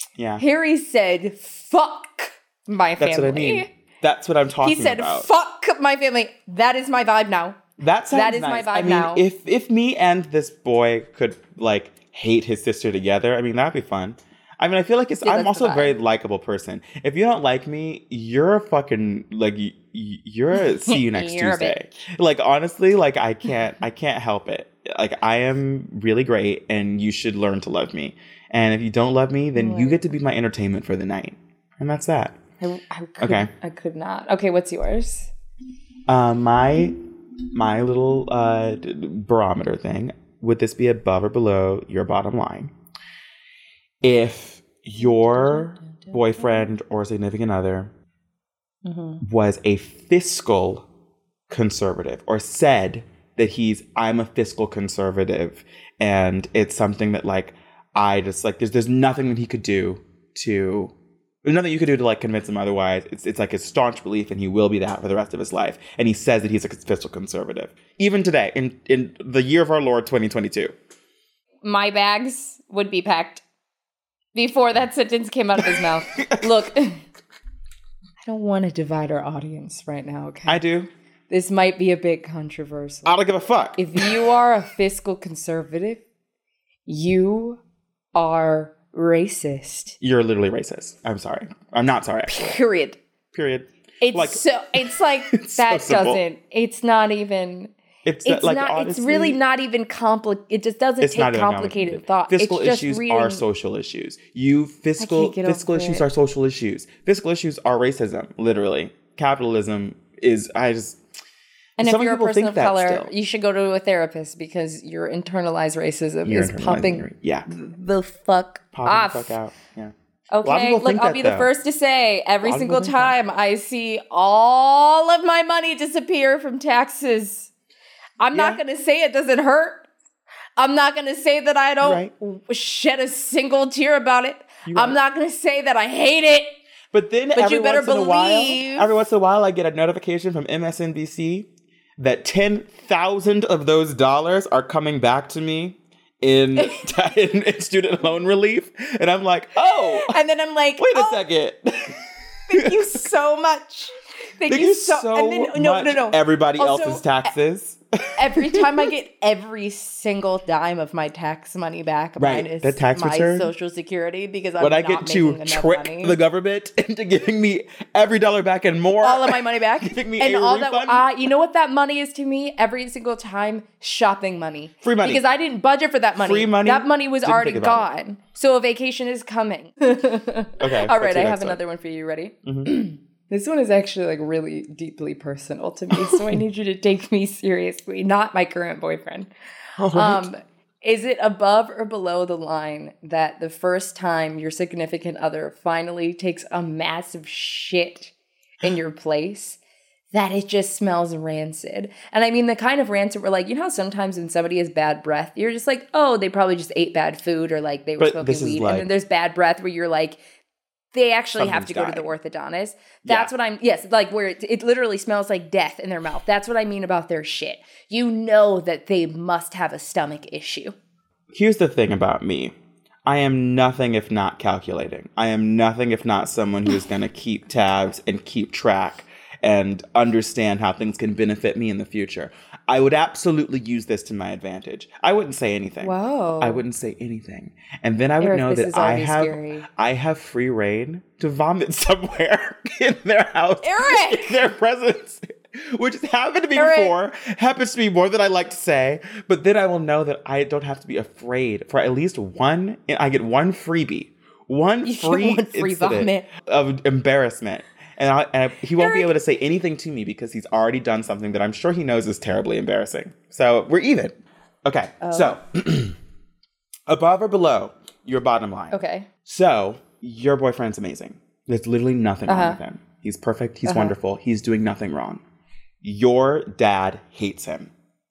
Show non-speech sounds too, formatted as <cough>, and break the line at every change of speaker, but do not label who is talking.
Yeah,
Harry said, "Fuck my family."
that's what I mean. That's what I'm
He
talking
said,
about.
"Fuck my family." That is my vibe now.
That sounds
That is my
nice.
vibe
I mean,
now.
if if me and this boy could like hate his sister together, I mean that'd be fun. I mean, I feel like it's.
Yeah,
I'm
that's
also
the
a very likable person. If you don't like me, you're a fucking like y- y- you're.
<laughs>
A, see you next
You're a
Tuesday. Like honestly, like I can't. I can't help it. Like I am really great, and you should learn to love me. And if you don't love me, then you get to be my entertainment for the night, and that's that.
I, I could,
Okay.
I could not. Okay, what's yours?
Uh, my my little uh, d- barometer thing would this be above or below your bottom line? If your boyfriend or significant other was a fiscal conservative or said that he's I'm a fiscal conservative and it's something that like I just like there's there's nothing that he could do to there's nothing you could do to like convince him otherwise. It's it's like his staunch belief and he will be that for the rest of his life. And he says that he's a fiscal conservative. Even today, in in the year of our Lord 2022.
my bags would be packed before that sentence came out of
<laughs>
his mouth. Look, <laughs> I don't want to divide our audience right now, okay?
I do.
this might be a bit controversial.
I don't give a fuck.
if you are a fiscal conservative, you are racist.
You're literally racist. I'm sorry. I'm not sorry, actually.
Period.
Period.
It's
Like-
so it's
<laughs>
like that
so simple.
doesn't it's not even
It's,
it's
like
not
honestly,
it's really not even complicated it just doesn't
it's not
take
even
complicated thought.
Fiscal
it's just
issues
reading
are social issues. You fiscal
can't get over
fiscal issues
it.
are social issues. Fiscal issues are racism, literally. Capitalism is I just
And
Some
if you're a
people
person
think
of
that
color,
still.
you should go to a therapist because your internalized racism
you're
is
internalizing
pumping
your- Yeah.
the fuck off.
Popping the fuck out. Yeah. lot of
Okay,
people
look,
think
I'll
that,
be the
though.
first to say every
lot of
single
people think that.
time I see all of my money disappear from taxes. I'm not
Yeah.
going to say it doesn't hurt. I'm not going to say that I don't
Right.
w- shed a single tear about it. I'm not going to say that I hate it.
But then
you
every
better
once in a
believe-
while, every once in a while, I get a notification from MSNBC that ten thousand of those dollars are coming back to me
<laughs>
in, <laughs> in, in student loan relief, and I'm like, oh,
And then I'm
<laughs>
like,
wait a
"Oh,
second. <laughs>
thank you so much. Thank,
Thank you so
and then-
much. Everybody
Also, eh,
else's taxes.
Every time
<laughs>
I get every single dime of my tax money back,
Right,
minus
the tax
my
return.
social security, because I'm
But I
not
get to
making enough
trick
money.
the government <laughs> into giving me every dollar back and more.
all of my money back
<laughs> Giving me
and
a
all that
refund?
uh, you know what that money is to me every single time shopping money
Free money.
because i didn't budget for that money
Free money.
that money was
Didn't
already
think about
gone so a vacation is
<laughs>
coming <laughs> okay all
what's
right
your
i
next
have
one?
another one for you ready
Mm-hmm.
<clears throat> this one is actually like really deeply personal to me
<laughs>
so i need you to take me seriously not my current boyfriend um is it above or below the line that the first time your significant other finally takes a massive shit in your place that it just smells rancid. And I mean the kind of rancid where like, you know how sometimes when somebody has bad breath, you're just like, oh, they probably just ate bad food or like they were
But this
smoking
is
weed.
like-
and then there's bad breath where you're like, they actually have to go
Something's
to the orthodontist. That's what I'm yes, like where it, it literally smells like death in their mouth. That's what I mean about their shit. You know that they must have a stomach issue.
here's the thing about me I am nothing if not calculating. I am nothing if not someone who's going to
<laughs>
keep tabs and keep track and understand how things can benefit me in the future. I would absolutely use this to my advantage. I wouldn't say anything.
Whoa.
I wouldn't say anything. And then I would
Eric,
know
this
that
is
I
already
have
scary.
I have free reign to vomit <laughs> somewhere in their house.
Eric!
In their presence. Which has happened to me
Eric!
before, happens to me more than I like to say, but then I will know that I don't have to be afraid for at least one. I get one freebie, one
<laughs> You get
free,
one free
incident
vomit.
of embarrassment, and, I, and he won't be able to say anything to me because he's already done something that I'm sure he knows is terribly embarrassing. So we're even. Okay,
Oh.
so <clears throat> above or below your bottom line.
Okay.
So your boyfriend's amazing. There's literally nothing wrong with
Uh-huh.
him. He's perfect. He's wonderful. He's doing nothing wrong. Your dad hates him